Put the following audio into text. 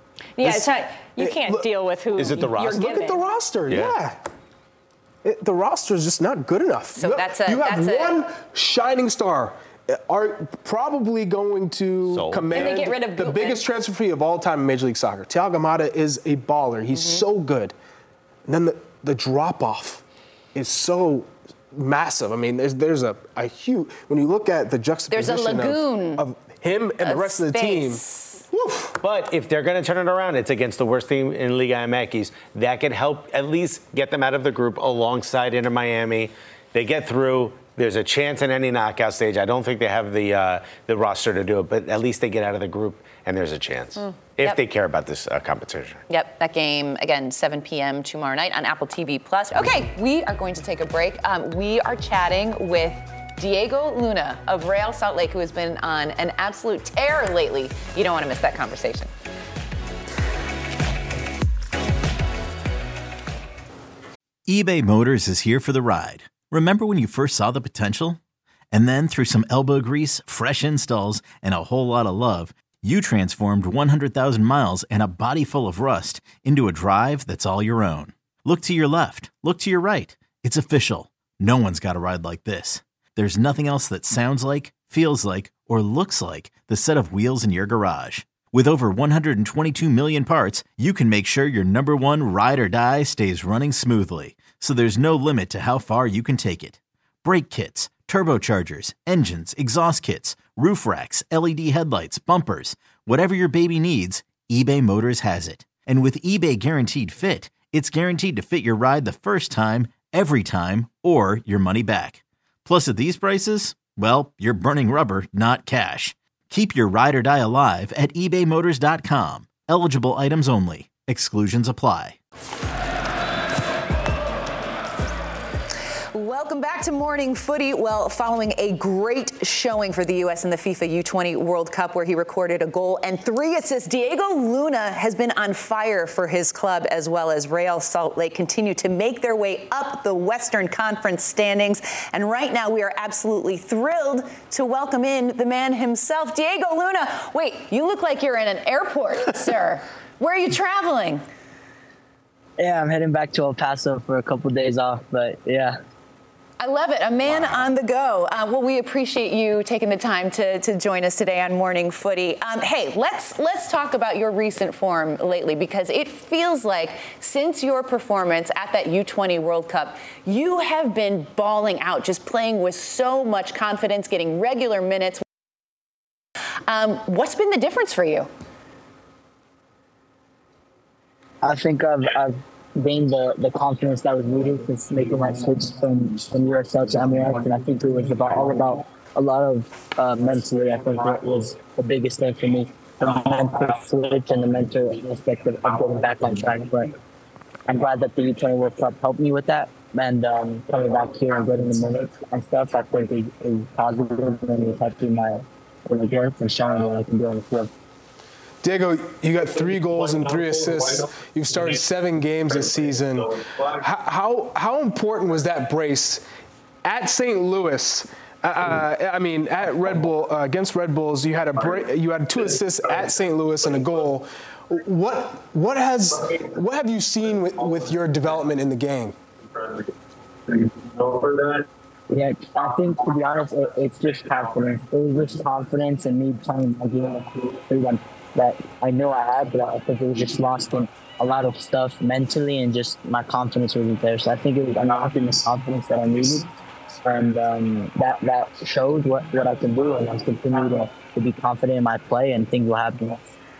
This- it's not, you it- can't look- deal with who Is it the you're roster? Look at the roster. Yeah. Yeah. It, the roster is just not good enough. So you that's have, a- you have that's a- one shining star. uh, Are probably going to Sold. command And they get rid of the Gutman. biggest transfer fee of all time in Major League Soccer. Thiago Almada is a baller. He's Mm-hmm. so good. And then the, the drop off is so massive. I mean, there's there's a, a huge when you look at the juxtaposition of- lagoon of, him and the of rest of the team. woof. But if they're going to turn it around, it's against the worst team in Liga MX. That could help at least get them out of the group alongside Inter Miami. They get through. There's a chance in any knockout stage. I don't think they have the uh, the roster to do it, but at least they get out of the group, and there's a chance if Hmm. Yep. they care about this uh, competition. Yep, that game again, 7 p.m. tomorrow night on Apple TV Plus. Okay, we are going to take a break. Um, we are chatting with Diego Luna of Real Salt Lake, who has been on an absolute tear lately. You don't want to miss that conversation. eBay Motors is here for the ride. Remember when you first saw the potential? And then through some elbow grease, fresh installs, and a whole lot of love, you transformed 100,000 miles and a body full of rust into a drive that's all your own. Look to your left, look to your right. It's official. No one's got a ride like this. There's nothing else that sounds like, feels like, or looks like the set of wheels in your garage. With over 122 million parts, you can make sure your number one ride or die stays running smoothly. So there's no limit to how far you can take it. Brake kits, turbochargers, engines, exhaust kits, roof racks, LED headlights, bumpers, whatever your baby needs, eBay Motors has it. And with eBay Guaranteed Fit, it's guaranteed to fit your ride the first time, every time, or your money back. Plus, at these prices, well, you're burning rubber, not cash. Keep your ride or die alive at ebaymotors.com. Eligible items only. Exclusions apply. Welcome back to Morning Footy. Well, following a great showing for the U.S. in the FIFA U20 World Cup, where he recorded a goal and three assists, Diego Luna has been on fire for his club as well as Real Salt Lake continue to make their way up the Western Conference standings. And right now, we are absolutely thrilled to welcome in the man himself, Diego Luna. Wait, you look like you're in an airport, sir. Where are you traveling? Yeah, I'm heading back to El Paso for a couple days off, but yeah. I love it. A man on the go. Uh, well, we appreciate you taking the time to, to join us today on Morning Footy. Um, hey, let's let's talk about your recent form lately because it feels like since your performance at that U20 World Cup, you have been balling out, just playing with so much confidence, getting regular minutes. Um, what's been the difference for you? I think I've, I've gained the, the confidence that was needed since making that switch from, from USL to MLS. And I think it was about all about a lot of uh, mentally, I think that was the biggest thing for me. The mental switch and the mental aspect of, getting back on track. But I'm glad that the U20 World Cup helped me with that. And um, coming back here and getting the minutes and stuff, I think is positive and it's helping my, my growth and showing what I can do on the field. Diego, you got three goals and three assists. You've started seven games this season. How, how, how important was that brace at St. Louis? Uh, I mean, at Red Bull uh, against Red Bulls, you had a bra- you had two assists at St. Louis and a goal. What what has what have you seen with, with your development in the game? Yeah, I think to be honest, it, it's just confidence. It was just confidence and me playing my game of freedom that I know I had, but I think it was just lost in a lot of stuff mentally and just my confidence wasn't there. So I think it was unlocking the confidence that I needed. And um, that that shows what, what I can do, and I continue to, to be confident in my play, and things will happen.